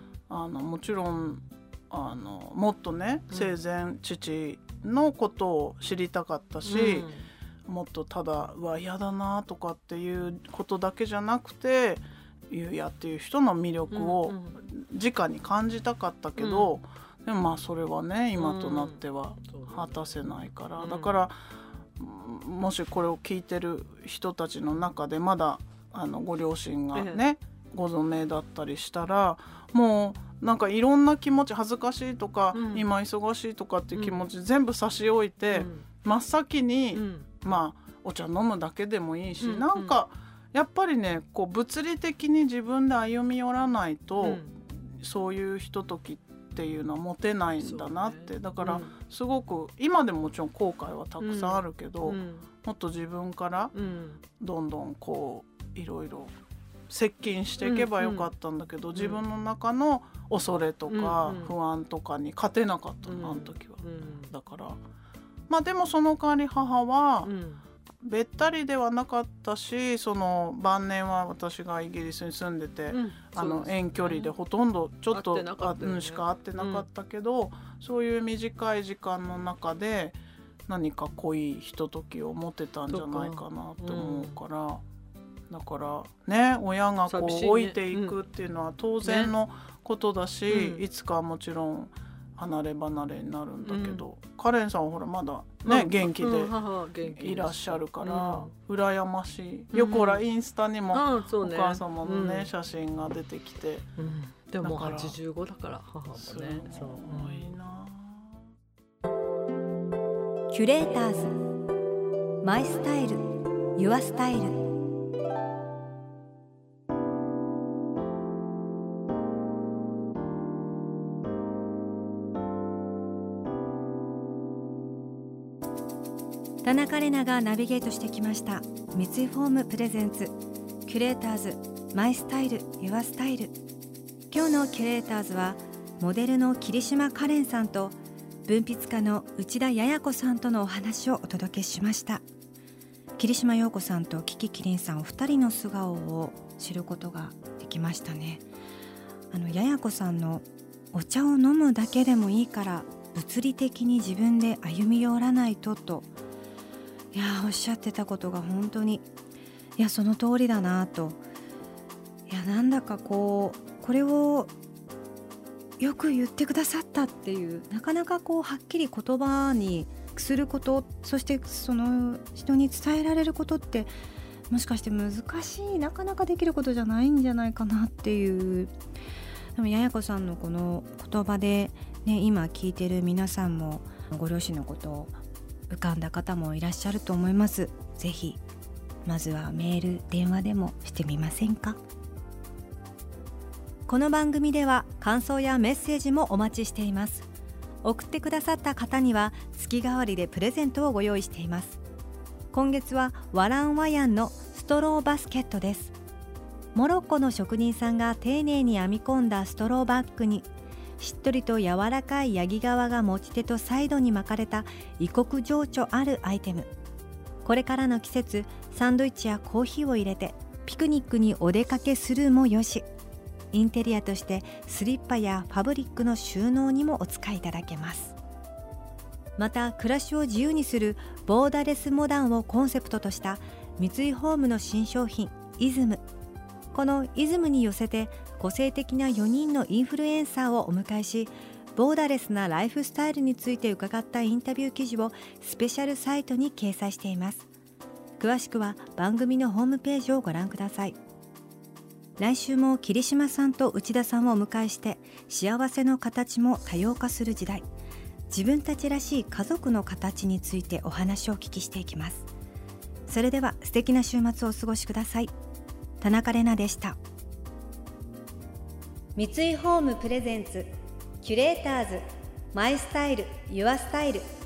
あのもちろんあのもっとね生前父のことを知りたかったし、もっとただうわ嫌だなとかっていうことだけじゃなくてゆうやっていう人の魅力を直に感じたかったけど、でもまあそれはね今となっては果たせないから、だからもしこれを聞いてる人たちの中でまだあのご両親がね、ご存命だったりしたらもうなんかいろんな気持ち恥ずかしいとか、うん、今忙しいとかっていう気持ち全部差し置いて、うん、真っ先に、うん、まあお茶飲むだけでもいいし、うん、なんかやっぱりねこう物理的に自分で歩み寄らないと、そういうひとときっていうのは持てないんだなって、ね、だからすごく今でももちろん後悔はたくさんあるけど、もっと自分からどんどんこういろいろ接近していけばよかったんだけど、うん。うん、自分の中の恐れとか不安とかに勝てなかったの、うん、あの時は、うん、だからまあでもその代わり母は、べったりではなかったしその晩年は私がイギリスに住んでて、うん、あの、遠距離でほとんどちょっと、ね、うん、しか会ってなかったけど、うん、そういう短い時間の中で何か濃いひとときを持てたんじゃないかなって思うから。だからね親がこう置いていくっていうのは当然のことだし、ね、いつかもちろん離れ離れになるんだけど、うん、カレンさんはほらまだね、元気でいらっしゃるから、うん、羨ましい。よくほらインスタにもお母様のね、写真が出てきて、でも85だから。母もね。すごいな。キュレーターズ。マイスタイル。ユアスタイル田中玲奈がナビゲートしてきました。三井フォームプレゼンツ。キュレーターズ。マイスタイル。ユアスタイル。今日のキュレーターズはモデルの桐島カレンさんと文筆家の内田彩子さんとのお話をお届けしました。桐島陽子さんとキキキリンさんお二人の素顔を知ることができましたね。あのやや子さんのお茶を飲むだけでもいいから物理的に自分で歩み寄らないとといやおっしゃってたことが本当にいやその通りだなと。いやなんだかこうこれをよく言ってくださったっていうなかなかこうはっきり言葉にすることそしてその人に伝えられることってもしかして難しいなかなかできることじゃないんじゃないかなっていう。でもややこさんのこの言葉で、ね、今聞いてる皆さんもご両親のことを浮かんだ方もいらっしゃると思います。ぜひまずはメール電話でもしてみませんか？この番組では感想やメッセージもお待ちしています。送ってくださった方には月替わりでプレゼントをご用意しています。今月はワランワヤンのストローバスケットです。モロッコの職人さんが丁寧に編み込んだストローバッグにしっとりと柔らかいヤギ皮が持ち手とサイドに巻かれた異国情緒あるアイテム。これからの季節サンドイッチやコーヒーを入れてピクニックにお出かけするもよし。インテリアとしてスリッパやファブリックの収納にもお使いいただけます。また暮らしを自由にするボーダレスモダンをコンセプトとした三井ホームの新商品イズム。このイズムに寄せて個性的な4人のインフルエンサーをお迎えしボーダレスなライフスタイルについて伺ったインタビュー記事をスペシャルサイトに掲載しています。詳しくは番組のホームページをご覧ください。来週も桐島さんと内田さんをお迎えして幸せの形も多様化する時代。自分たちらしい家族の形についてお話をお聞きしていきます。それでは素敵な週末をお過ごしください。田中れなでした。三井ホームプレゼンツキュレーターズマイスタイルユアスタイル